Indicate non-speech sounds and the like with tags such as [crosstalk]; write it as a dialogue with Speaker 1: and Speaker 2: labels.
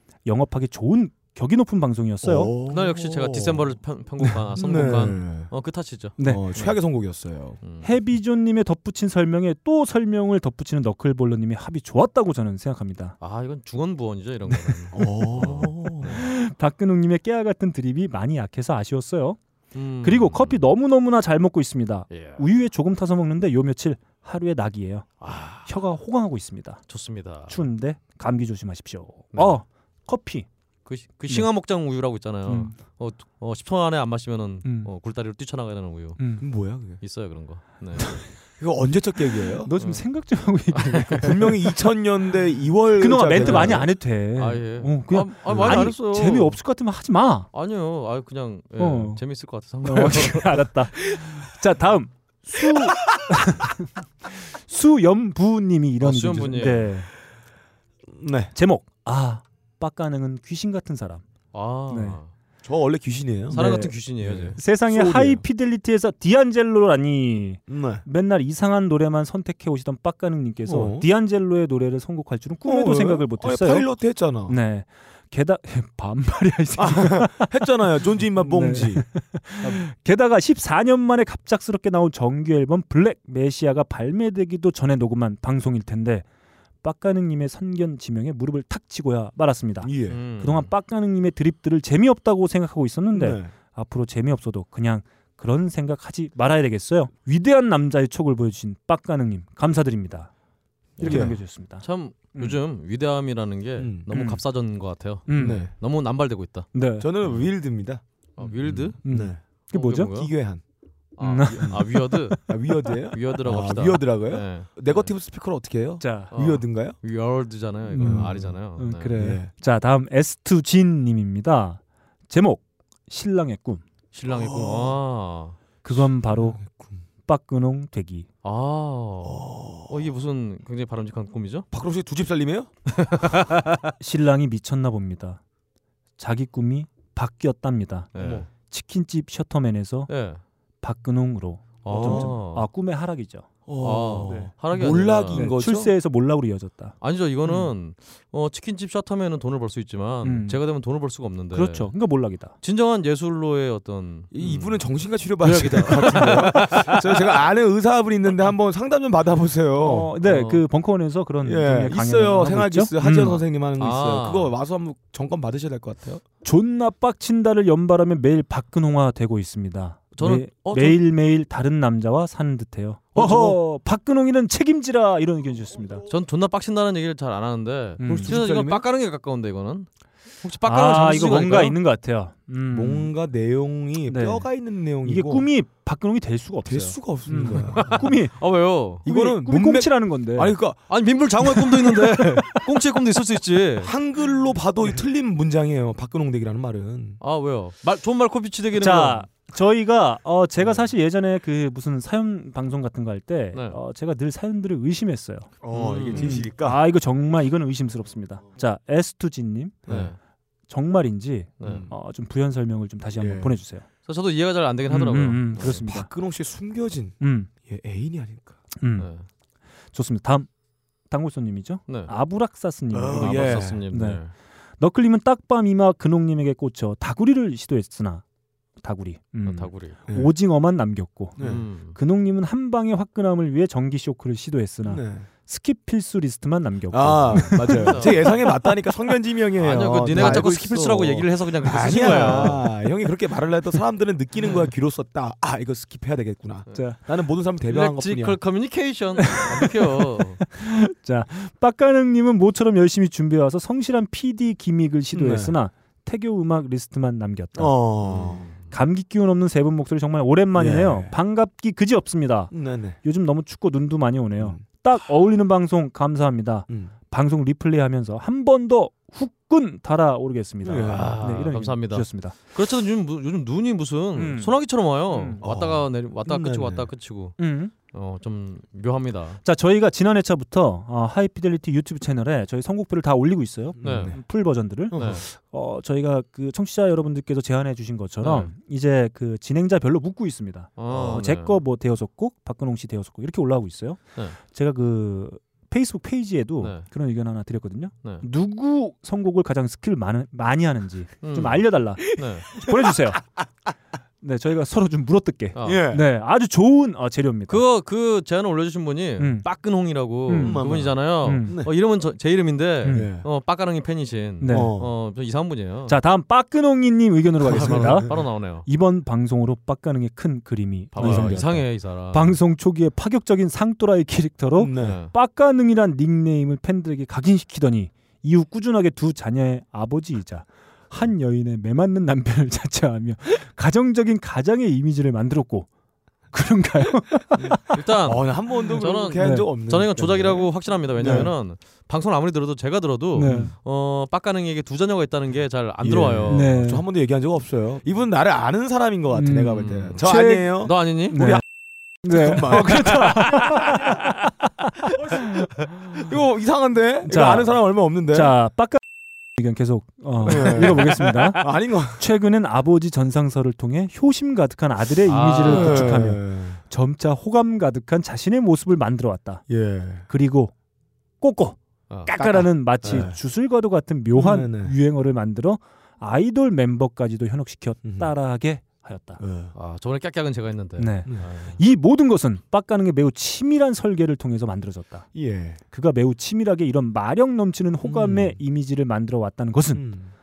Speaker 1: 영업하기 좋은 격이 높은 방송이었어요.
Speaker 2: 오.
Speaker 3: 그날 역시 제가 디셈버를 편, 편곡한 아, 선곡한
Speaker 2: 네.
Speaker 3: 어그 탓이죠.
Speaker 1: 네.
Speaker 2: 어, 최악의 선곡이었어요.
Speaker 3: 음.
Speaker 1: 해비존님의 덧붙인 설명에 또 설명을 덧붙이는 너클볼러님의 합이 좋았다고 저는 생각합니다.
Speaker 3: 아 이건 중언부언이죠
Speaker 1: [laughs]
Speaker 3: 이런 거는.
Speaker 1: 네.
Speaker 2: 어. 오.
Speaker 1: 박근홍님의 깨알 같은 드립이 많이 약해서 아쉬웠어요.
Speaker 3: 음.
Speaker 1: 그리고 커피 너무 너무나 잘 먹고 있습니다.
Speaker 3: 예.
Speaker 1: 우유에 조금 타서 먹는데 요 며칠 하루의 낙이에요.
Speaker 3: 아
Speaker 1: 혀가 호강하고 있습니다.
Speaker 3: 좋습니다.
Speaker 1: 추운데 감기 조심하십시오.
Speaker 3: 네.
Speaker 1: 어 커피
Speaker 3: 그, 시- 그 싱하 목장 우유라고 있잖아요.
Speaker 1: 음.
Speaker 3: 어, 어 10초 안에 안 마시면은
Speaker 1: 음.
Speaker 3: 어, 굴다리로 뛰쳐나가야 되는 우유
Speaker 1: 음.
Speaker 2: 뭐야 그게?
Speaker 3: 있어요 그런 거. 네.
Speaker 2: 이거 언제적 얘기예요?
Speaker 1: 너 지금 생각 좀 하고 얘기해.
Speaker 2: 분명히 2000년대 2월
Speaker 1: 네. [laughs] 그놈아 멘트 많이 안 해도 돼.
Speaker 3: 아 예.
Speaker 1: 어, 그냥
Speaker 3: 아, 아, 많이
Speaker 1: 아니,
Speaker 3: 안 했어요.
Speaker 1: 재미 없을 것 같으면 하지 마.
Speaker 3: 아니요. 아 그냥 예,
Speaker 1: 어.
Speaker 3: 재밌을 것 같아서 한 거예요.
Speaker 1: 어, [laughs] 알았다. 자 다음 수 [laughs] 수연부님이 이런
Speaker 3: 아,
Speaker 1: 의견 주셨-
Speaker 3: 수연부님.
Speaker 1: 네.
Speaker 2: 네.
Speaker 1: 제목 아 빡가능은 귀신 같은 사람.
Speaker 3: [laughs] 아
Speaker 1: 네.
Speaker 2: 저 원래 귀신이에요.
Speaker 3: 사람
Speaker 1: 네.
Speaker 3: 같은 귀신이에요. 이제.
Speaker 1: 세상의
Speaker 2: 소울이에요.
Speaker 1: 하이피델리티에서 디안젤로라니
Speaker 2: 네.
Speaker 1: 맨날 이상한 노래만 선택해 오시던 빡가능님께서
Speaker 2: 어.
Speaker 1: 디안젤로의 노래를 선곡할 줄은 꿈에도
Speaker 2: 어,
Speaker 1: 생각을
Speaker 2: 왜?
Speaker 1: 못했어요.
Speaker 2: 아니, 파일럿 했잖아.
Speaker 1: 네. 게다 [laughs] 반말이야 이 새끼.
Speaker 2: 했잖아요. 존지 인마 봉지.
Speaker 1: 게다가 14년 만에 갑작스럽게 나온 정규 앨범 블랙 메시아가 발매되기도 전에 녹음한 방송일 텐데 빡가능님의 선견 지명에 무릎을 탁 치고야 말았습니다.
Speaker 2: 예.
Speaker 3: 음.
Speaker 1: 네. 그동안 빡가능님의 드립들을 재미없다고 생각하고 있었는데
Speaker 2: 네.
Speaker 1: 앞으로 재미없어도 그냥 그런 생각하지 말아야 되겠어요. 위대한 남자의 촉을 보여주신 빡가능님 감사드립니다. 이렇게
Speaker 2: 예.
Speaker 1: 남겨주셨습니다.
Speaker 3: 참
Speaker 1: 음.
Speaker 3: 요즘 위대함이라는 게
Speaker 2: 음.
Speaker 3: 너무
Speaker 1: 음.
Speaker 3: 값싸전 것 같아요.
Speaker 1: 음,
Speaker 2: 네.
Speaker 3: 너무 남발되고 있다.
Speaker 1: 네.
Speaker 2: 저는 윌드입니다.
Speaker 3: 아, 윌드?
Speaker 1: 음.
Speaker 2: 네.
Speaker 1: 그게
Speaker 3: 어,
Speaker 1: 뭐죠?
Speaker 3: 뭐야?
Speaker 2: 기괴한.
Speaker 3: 아,
Speaker 1: 음.
Speaker 3: 위- 아 위어드.
Speaker 2: 아, [laughs] 위어드예요?
Speaker 3: 위어드라고 합시다.
Speaker 2: 아, 위어드라고요?
Speaker 3: 네.
Speaker 2: 네거티브 스피커를 어떻게 해요?
Speaker 1: 자,
Speaker 3: 어.
Speaker 2: 위어드인가요?
Speaker 3: 위어드잖아요. 이거
Speaker 1: 음.
Speaker 3: R이잖아요.
Speaker 1: 음,
Speaker 3: 네.
Speaker 1: 그래.
Speaker 2: 네.
Speaker 1: 자 다음 에스투진님입니다. 제목 신랑의 꿈.
Speaker 3: 신랑이고. 아.
Speaker 1: 그건 바로 빡그농 되기.
Speaker 3: 아. 어, 이게 무슨 굉장히 바람직한 꿈이죠?
Speaker 2: 박근홍 씨 두 집 살림이에요? 아.
Speaker 1: 신랑이 미쳤나 봅니다. 자기 꿈이 바뀌었답니다.
Speaker 3: 예.
Speaker 2: 어머.
Speaker 1: 치킨집 셔터맨에서
Speaker 3: 예.
Speaker 1: 박근홍으로 점점. 아 꿈의 하락이죠.
Speaker 2: 어.
Speaker 3: 아,
Speaker 1: 네.
Speaker 3: 하락이
Speaker 2: 몰락인
Speaker 3: 아니라-
Speaker 2: 거죠?
Speaker 1: 출세에서 몰락으로 이어졌다.
Speaker 3: 아니죠. 이거는 어, 치킨집 샷하면은 돈을 벌 수 있지만
Speaker 1: 음.
Speaker 3: 제가 되면 돈을 벌 수가 없는데.
Speaker 2: 네.
Speaker 1: 그렇죠. 그러니까 몰락이다.
Speaker 3: 진정한 예술로의 어떤
Speaker 2: 이,
Speaker 3: 음,
Speaker 2: 이분은 정신과 치료받아야 될 것 같은데요. [laughs] 저 제가 아는 의사분 있는데 한번 상담 좀 받아보세요.
Speaker 1: 어, 네,
Speaker 3: 어.
Speaker 1: 그 벙커원에서 그런
Speaker 2: 예,
Speaker 1: 종류의 강연을
Speaker 2: 있어요.
Speaker 1: 하고
Speaker 2: 생활기
Speaker 1: 있죠?
Speaker 2: 있어요. 하지원
Speaker 1: 음.
Speaker 2: 선생님 하는 거 있어요.
Speaker 3: 아.
Speaker 2: 그거 와서 한번 정권 받으셔야 될 것 같아요.
Speaker 1: 존나 빡친다를 연발하며 매일 박근홍화 되고 있습니다.
Speaker 3: 저는-
Speaker 1: 매,
Speaker 3: 어, 저-
Speaker 1: 일매일 다른 남자와 사는 듯해요.
Speaker 3: 어,
Speaker 1: 어허, 박근홍이는 책임지라 이런 의견 주셨습니다.
Speaker 3: 전 존나 빡친다는 얘기를 잘 안 하는데
Speaker 1: 음.
Speaker 3: 진짜 이건
Speaker 2: 살림이에요?
Speaker 3: 빡가는 게 가까운데 이거는 혹시 빡가는
Speaker 1: 아,
Speaker 3: 잘못
Speaker 1: 이거
Speaker 3: 쓰신
Speaker 1: 뭔가
Speaker 3: 건가요?
Speaker 1: 있는 것 같아요. 음.
Speaker 2: 뭔가 내용이
Speaker 1: 네.
Speaker 2: 뼈가 있는 내용이고
Speaker 1: 이게 꿈이 박근홍이 될 수가 없어요.
Speaker 2: 될 수가 없는
Speaker 1: 음.
Speaker 2: [laughs]
Speaker 1: 네.
Speaker 2: 거야.
Speaker 1: [laughs] 꿈이
Speaker 3: 아 왜요?
Speaker 2: 이거는
Speaker 1: 꿈이
Speaker 2: 문맥-
Speaker 1: 꽁치라는 건데.
Speaker 2: 아니 그러니까
Speaker 3: 아니 민물 장어의 꿈도 있는데 꽁치의 꿈도 있을 수 있지.
Speaker 2: 한글로 봐도 이 틀린 문장이에요. 박근홍 댁이라는 말은.
Speaker 3: 아 왜요? 말 좋은 말 코피치 되기는
Speaker 1: 자 저희가 어 제가 사실 예전에 그 무슨 사연 방송 같은 거 할 때
Speaker 3: 네.
Speaker 1: 어, 제가 늘 사연들을 의심했어요. 음.
Speaker 2: 어
Speaker 3: 이게
Speaker 2: 진실일까?
Speaker 1: 아 이거 정말 이거는 의심스럽습니다. 자 에스투진님
Speaker 3: 네.
Speaker 1: 정말인지
Speaker 3: 네.
Speaker 1: 어, 좀 부연 설명을 좀 다시 한번
Speaker 2: 예.
Speaker 1: 보내주세요.
Speaker 3: 그래서 저도 이해가 잘 안 되긴 하더라고요.
Speaker 1: 음, 음, 음, 그렇습니다.
Speaker 2: 박근홍 씨의 숨겨진
Speaker 1: 음,
Speaker 2: 예, 애인이 아닐까?
Speaker 1: 음,
Speaker 3: 네.
Speaker 1: 좋습니다. 다음 단골손님이죠.
Speaker 3: 네.
Speaker 1: 아브락사스님.
Speaker 2: 어,
Speaker 3: 아,
Speaker 2: 예.
Speaker 3: 박사스님.
Speaker 1: 네.
Speaker 3: 네.
Speaker 1: 너클림은 딱밤 이마 근홍님에게 꽂혀 다구리를 시도했으나 다구리. 음,
Speaker 3: 아, 다구리.
Speaker 2: 네.
Speaker 1: 오징어만 남겼고
Speaker 2: 네.
Speaker 3: 음.
Speaker 1: 근홍님은 한 방의 화끈함을 위해 전기 쇼크를 시도했으나
Speaker 3: 음.
Speaker 2: 네.
Speaker 1: 스킵 필수 리스트만 남겼고
Speaker 2: 아
Speaker 3: [laughs]
Speaker 2: 맞아요. 제 예상에 맞다니까 성견지명이에요.
Speaker 3: 아니요, 그
Speaker 2: 다
Speaker 3: 니네가
Speaker 2: 알고
Speaker 3: 자꾸
Speaker 2: 있어.
Speaker 3: 스키필스라고 얘기를 해서 그냥 그렇게 쓰신 거예요.
Speaker 2: 아니야. [laughs] 형이 그렇게 말을 해도 사람들은 느끼는 거야. 귀로 썼다. 아 이거 스킵해야 되겠구나.
Speaker 1: 자,
Speaker 2: 나는 모든 사람 대변한 것뿐이야.
Speaker 3: 네. 일렉트리컬 커뮤니케이션 안
Speaker 2: [laughs]
Speaker 3: 느껴.
Speaker 1: 빡가능님은 모처럼 열심히 준비해와서 성실한 PD 기믹을 시도했으나 태교 음악 리스트만
Speaker 2: 네.
Speaker 1: 남겼다.
Speaker 2: 어.
Speaker 1: 감기 기운 없는 세 분 목소리 정말 오랜만이네요.
Speaker 2: 예.
Speaker 1: 반갑기 그지 없습니다.
Speaker 2: 음. 네네.
Speaker 1: 요즘 너무 춥고 눈도 많이 오네요.
Speaker 2: 음.
Speaker 1: 딱 어울리는 방송 감사합니다.
Speaker 2: 음.
Speaker 1: 방송 리플레이하면서 한 번 더 후끈 달아오르겠습니다. 네,
Speaker 2: 이야,
Speaker 1: 의견
Speaker 3: 감사합니다.
Speaker 1: 주셨습니다.
Speaker 3: 그렇죠. 요즘 무- 요즘 눈이 무슨
Speaker 1: 음.
Speaker 3: 소나기처럼 와요.
Speaker 1: 음.
Speaker 3: 왔다가 내리 왔다가
Speaker 2: 끝나네.
Speaker 3: 끝이고 왔다가 끝이고.
Speaker 1: 음.
Speaker 3: 어 좀 묘합니다.
Speaker 1: 자, 저희가 지난 회차부터 어, 하이피델리티 유튜브 채널에 저희 선곡표를 다 올리고 있어요.
Speaker 3: 네.
Speaker 2: 네.
Speaker 1: 풀 버전들을
Speaker 3: 네.
Speaker 1: 어, 저희가 그 청취자 여러분들께서 제안해 주신 것처럼
Speaker 3: 음.
Speaker 1: 이제 그 진행자 별로 묶고 있습니다.
Speaker 3: 어,
Speaker 1: 제 거 뭐 대여섯 곡, 박근홍 씨 대여섯 곡 이렇게 올라오고 있어요.
Speaker 3: 네.
Speaker 1: 제가 그 페이스북 페이지에도
Speaker 3: 네.
Speaker 1: 그런 의견 하나 드렸거든요.
Speaker 3: 네.
Speaker 1: 누구 선곡을 가장 스킬 많은, 많이 하는지
Speaker 3: 음.
Speaker 1: 좀 알려달라
Speaker 3: 네.
Speaker 1: 보내주세요. 네, 저희가 서로 좀 물어뜯게.
Speaker 3: 아.
Speaker 2: 예.
Speaker 1: 네, 아주 좋은 어, 재료입니다.
Speaker 3: 그거 그 제안을 올려주신 분이
Speaker 1: 음.
Speaker 3: 빠끈홍이라고
Speaker 1: 음.
Speaker 3: 그분이잖아요.
Speaker 1: 음.
Speaker 3: 어, 이름은 저, 제 이름인데
Speaker 1: 음.
Speaker 2: 예.
Speaker 3: 어 빠까랑이 팬이신.
Speaker 1: 네.
Speaker 2: 어.
Speaker 3: 어, 좀 이상한 분이에요.
Speaker 1: 자, 다음 빠끈홍이님 의견으로 가겠습니다.
Speaker 3: 바로, 바로 아, 나오네요.
Speaker 1: 이번 방송으로 빡가능의 큰 그림이
Speaker 3: 봐봐
Speaker 1: 완성되었다.
Speaker 3: 이상해 이 사람.
Speaker 1: 방송 초기에 파격적인 상또라의
Speaker 3: 음.
Speaker 1: 캐릭터로
Speaker 2: 네.
Speaker 1: 빡가능이란 닉네임을 팬들에게 각인시키더니 이후 꾸준하게 두 자녀의 아버지이자 한 여인의 매맞는 남편을 [laughs] 자처하며 가정적인 가장의 이미지를 만들었고 그런가요?
Speaker 3: 일단
Speaker 2: 어, 한 번도
Speaker 3: 저는-
Speaker 2: 그렇게 한
Speaker 1: 네.
Speaker 2: 적 없는.
Speaker 3: 저는 이건 조작이라고 확실합니다. 왜냐면은
Speaker 2: 네.
Speaker 3: 방송 을 아무리 들어도 제가 들어도
Speaker 1: 네.
Speaker 3: 어 빡가능에게 두 자녀가 있다는 게 잘 안
Speaker 2: 예.
Speaker 3: 들어와요.
Speaker 1: 네.
Speaker 2: 저한 번도 얘기한 적 없어요. 이분 나를 아는 사람인 것 같아.
Speaker 1: 음.
Speaker 2: 내가 볼 때. 저
Speaker 1: 최-
Speaker 2: 아니에요.
Speaker 3: 너 아니니?
Speaker 1: 네.
Speaker 2: 우리 아-
Speaker 1: 네.
Speaker 2: 잠깐만. 이거 이상한데? 이거
Speaker 1: 어, 자.
Speaker 2: 아는 사람 얼마 없는데.
Speaker 1: 자, 빡가 의견 계속 어,
Speaker 2: 네.
Speaker 1: 읽어보겠습니다.
Speaker 2: 아, 아닌 것.
Speaker 1: 최근엔 아버지 전상서를 통해 효심 가득한 아들의 이미지를
Speaker 3: 아.
Speaker 2: 어. 네.
Speaker 1: 구축하며 점차 호감 가득한 자신의 모습을 만들어 왔다.
Speaker 2: 예.
Speaker 1: 그리고 꼬꼬
Speaker 3: 어.
Speaker 1: 까까라는 마치
Speaker 2: 네.
Speaker 1: 주술과도 같은 묘한
Speaker 2: 네, 네.
Speaker 1: 유행어를 만들어 아이돌 멤버까지도 현혹시켜
Speaker 2: 음흠.
Speaker 1: 따라하게 하였다.
Speaker 2: 예.
Speaker 3: 아 저번에 깍깍은 제가
Speaker 2: 음.
Speaker 3: 했는데.
Speaker 1: 네.
Speaker 3: 아,
Speaker 1: 이 모든 것은 빡가능의 매우 치밀한 설계를 통해서 만들어졌다.
Speaker 2: 예.
Speaker 1: 그가 매우 치밀하게 이런 마력 넘치는 호감의
Speaker 2: 음.
Speaker 1: 이미지를 만들어 왔다는 것은
Speaker 2: 음.